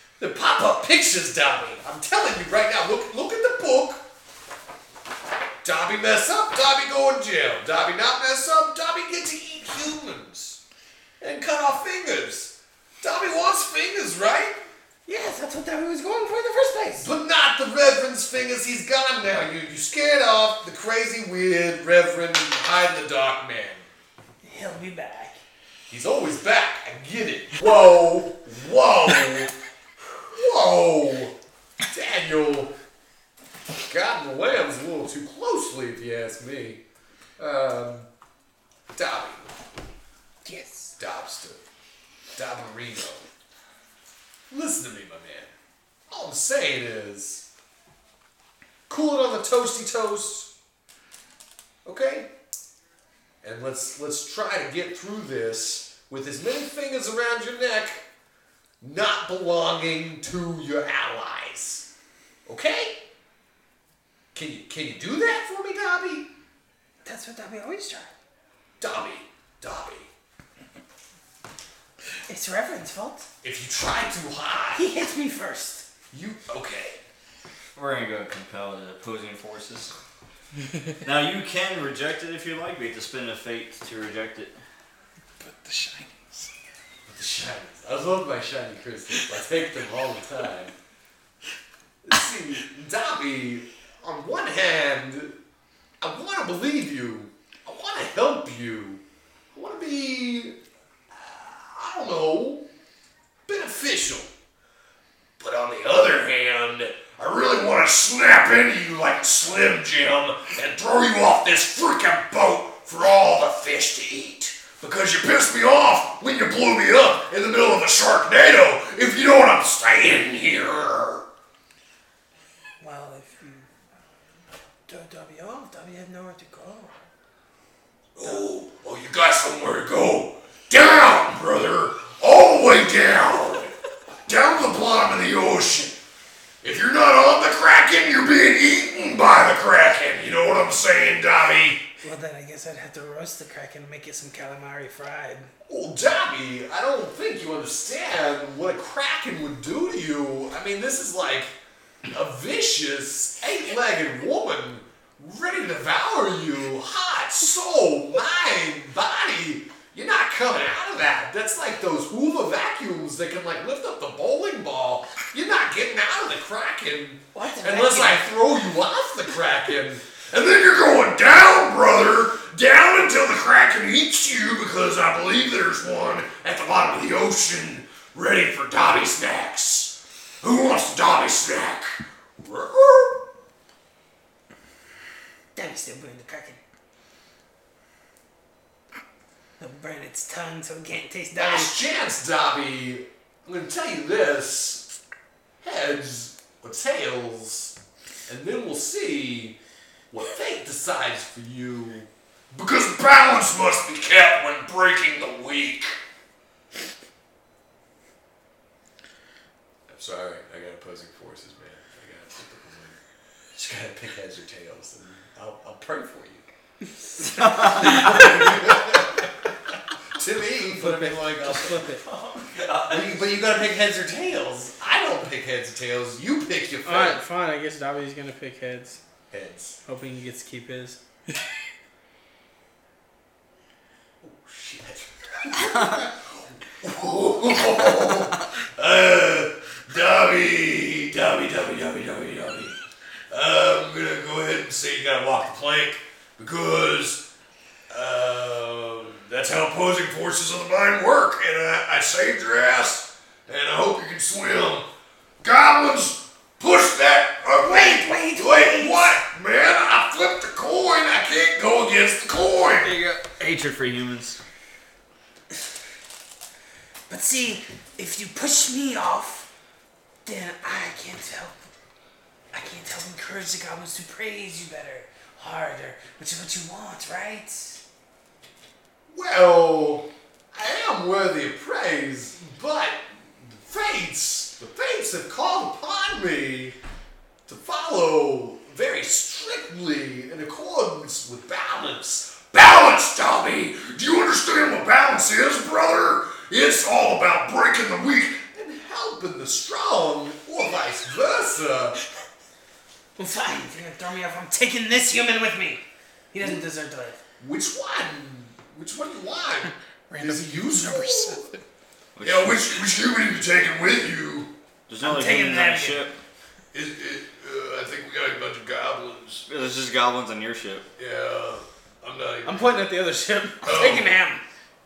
The pop up pictures, Dobby. I'm telling you right now, look look at the book. Dobby mess up, Dobby go in jail. Dobby not mess up, Dobby get to eat humans. And cut off fingers. Dobby wants fingers, right? Yes, that's what Dobby was going for in the first place. But not the Reverend's fingers. He's gone now. You you scared off the crazy, weird Reverend hide in the dark man. He'll be back. He's always back. I get it. Whoa, whoa, whoa, Daniel. Gotten the lambs a little too closely, if you ask me. Um, Dobby, Yes. Dobster, Dobberino. Listen to me, my man. All I'm saying is, cool it on the toasty toast, okay? And let's let's try to get through this with as many fingers around your neck, not belonging to your allies, okay? Can you can you do that for me, Dobby? That's what Dobby always tried. Dobby, Dobby. It's Reverend's fault. If you try too hard, He hits me first. you okay? We're gonna go compel the opposing forces. now you can reject it if you like, but you have to spin a fate to reject it. But the shiny. The shinies. I love my shiny crystals. I take them all the time. See, Dobby, on one hand, I want to believe you. I want to help you. I want to be, uh, I don't know, beneficial. But on the other hand, I really want to snap into you like Slim Jim and throw you off this freaking boat for all the fish to eat. Because you pissed me off when you blew me up in the middle of a sharknado, if you know what I'm saying here. Well, if you throw Dobby off, Dobby has nowhere to go. Oh, oh, you got somewhere to go. Down, brother. All the way down. down to the bottom of the ocean. If you're not on the Kraken, you're being eaten by the Kraken. You know what I'm saying, Dobby? Well, then I guess I'd have to roast the Kraken and make it some calamari fried. Well, Dobby, I don't think you understand what a Kraken would do to you. I mean, this is like a vicious, eight legged woman ready to devour you. Heart, soul, mind, body. You're not coming out of bad. That's like those hula vacuums that can like lift up the bowling ball. You're not getting out of the Kraken What the unless heck? I throw you off the Kraken. And then you're going down, brother! Down until the Kraken eats you because I believe there's one at the bottom of the ocean ready for Dobby snacks. Who wants a Dobby snack? Daddy's still burning the Kraken. It'll burn its tongue so it can't taste Ah, Dobby. Last chance, Dobby. I'm gonna tell you this: heads or tails, and then we'll see what fate decides for you. Because balance must be kept when breaking the weak. I'm sorry, I got opposing forces, man. I gotta pick the one. Just gotta pick heads or tails, and I'll, I'll pray for you. to me, but I mean, like, I'll Flip it. but you, but you gotta pick heads or tails. I don't pick heads or tails. You pick your Alright, fine. I guess Dobby's gonna pick heads, Heads. hoping he gets to keep his. Oh, shit. uh, Dobby, Dobby, Dobby, Dobby, Dobby, Dobby. Uh, I'm gonna go ahead and say you gotta walk the plank because uh, that's how opposing forces of the mind work. And I, I saved your ass, and I hope you can swim. Goblins, push that. Uh, wait, wait, wait. What, man? I flipped the coin. I can't go against the coin. There you go. Hatred for humans. But see, if you push me off, then I can't help. I can't help encourage the goblins to praise you better, harder, which is what you want, right? Well, I am worthy of praise, but the fates, the fates have called upon me to follow very strictly in accordance with balance. Balance, Tommy! Do you understand what balance is, brother? It's all about breaking the weak and helping the strong, or vice versa. Well, fine. If you're gonna throw me off, I'm taking this human with me. He doesn't deserve to live. Which one? Which one do you want? Random Is it useful? number seven. Yeah, which, which human are you taking with you? There's no other taking humans that on the again. ship. It, it, uh, I think we got a bunch of goblins. Yeah, There's just goblins on your ship. Yeah, I'm not even. I'm pointing at the other ship. Oh, Taking him.